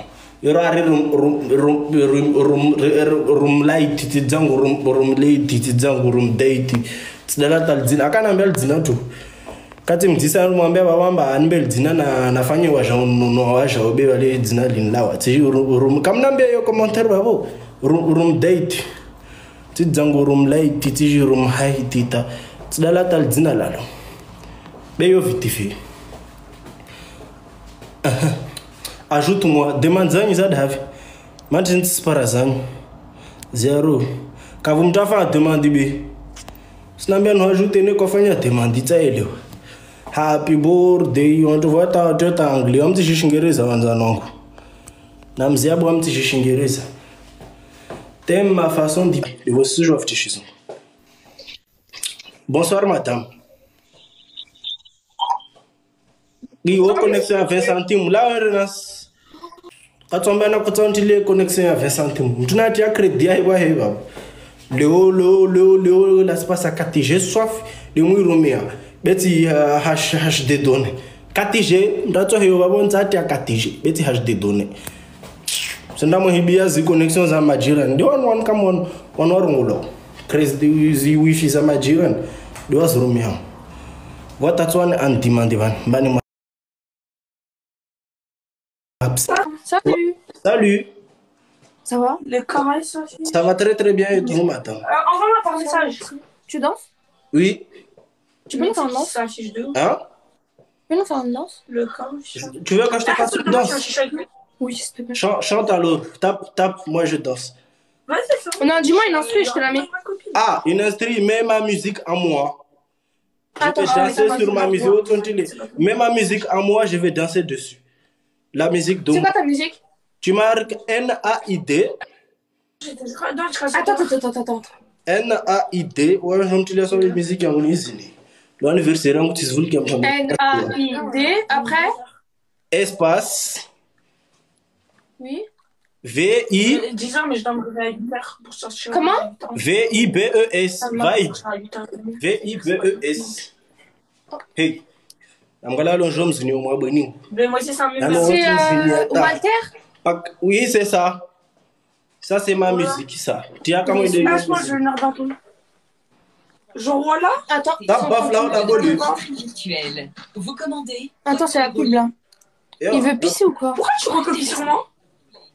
yoro ari rumlaiti tidzangu rumlaiti tidzangu rumdaiti tsidala ta lidzina akanambia lidzina tu kati mdzisa rumwambia vavamba hanibe lidzina na nafanyiwa zvao nonowa zvao beva le dzina lini lawa tsi rum kamunambia yo komontari vavo rumdaiti tidzangu rumlaiti tsi rumhaitita tsidala ta lidzina lalo beyovitifie ajoute moi demande zagny za davy mandriny tsy para zagny zero ka vo mitrafa ademandy be tsy nambiano ajoute ene koa fagny ademandy tsaely eo happy birthday andro voatahotra eo tanglais amitsy zisingereza wanjanango na amizay aby amitsy zisingereza thème ma façon di le voici toujours aftichison bonsoir madame. ngi connexion ya vesa ntimu lawere nas katsomba na connexion ya vesa ntimu mtuna ti ya credit ya leo leo leo leo la se soif le mwi rumia beti hash de données 4G ndatso hiyo babonza beti hash de données sindamuhibia zi connexion za majirani ndi one one kama one one warungulo crazy wifi za majirani ndi wazirumia votatswane andimandi vanhu mbani Salut Salut, Ça va Le carré, ça va très très bien et vous, madame Euh, Envoie-moi par message. Tu danses Oui, Tu peux nous faire une danse un fiche de hein Tu peux nous faire une danse Le je Tu veux que je te fasse une danse Oui, s'il te plaît. Chan- Chante alors, tape, tape, moi je danse. Vas-y, Non, dis-moi une instru, je te la mets. Ma copine. Ah, une instru, mets ma musique à moi. Je vais ah, danser sur ma musique. Mets ma musique à moi, je vais danser dessus. La musique C'est donc. quoi ta musique? Tu marques N-A-I-D. Attends, attends, attends, attends. N-A-I-D. Ouais, dis la musique en. L'anniversaire, on comme ça. N-A-I-D. Après? Espace. Oui. V-I. 10 ans, mais je dois me réveiller à 8 heures pour sortir. Comment? V-I-B-E-S. Vibe. Vibe. V-I-B-E-S. Hey. Namgala lo njom zini omwa bweni. Mais moi aussi, ça me non. C'est tu finis, attends. Walter? Pak- Oui, c'est ça. Ça, c'est ma musique, ça. Tu as comment de Lâche-moi, je vais venir dans ton. Genre, voilà. Attends, baf là, on a volé. Vous commandez. attends, c'est la poule là. Il veut pisser ou quoi? Pourquoi tu recopies sur moi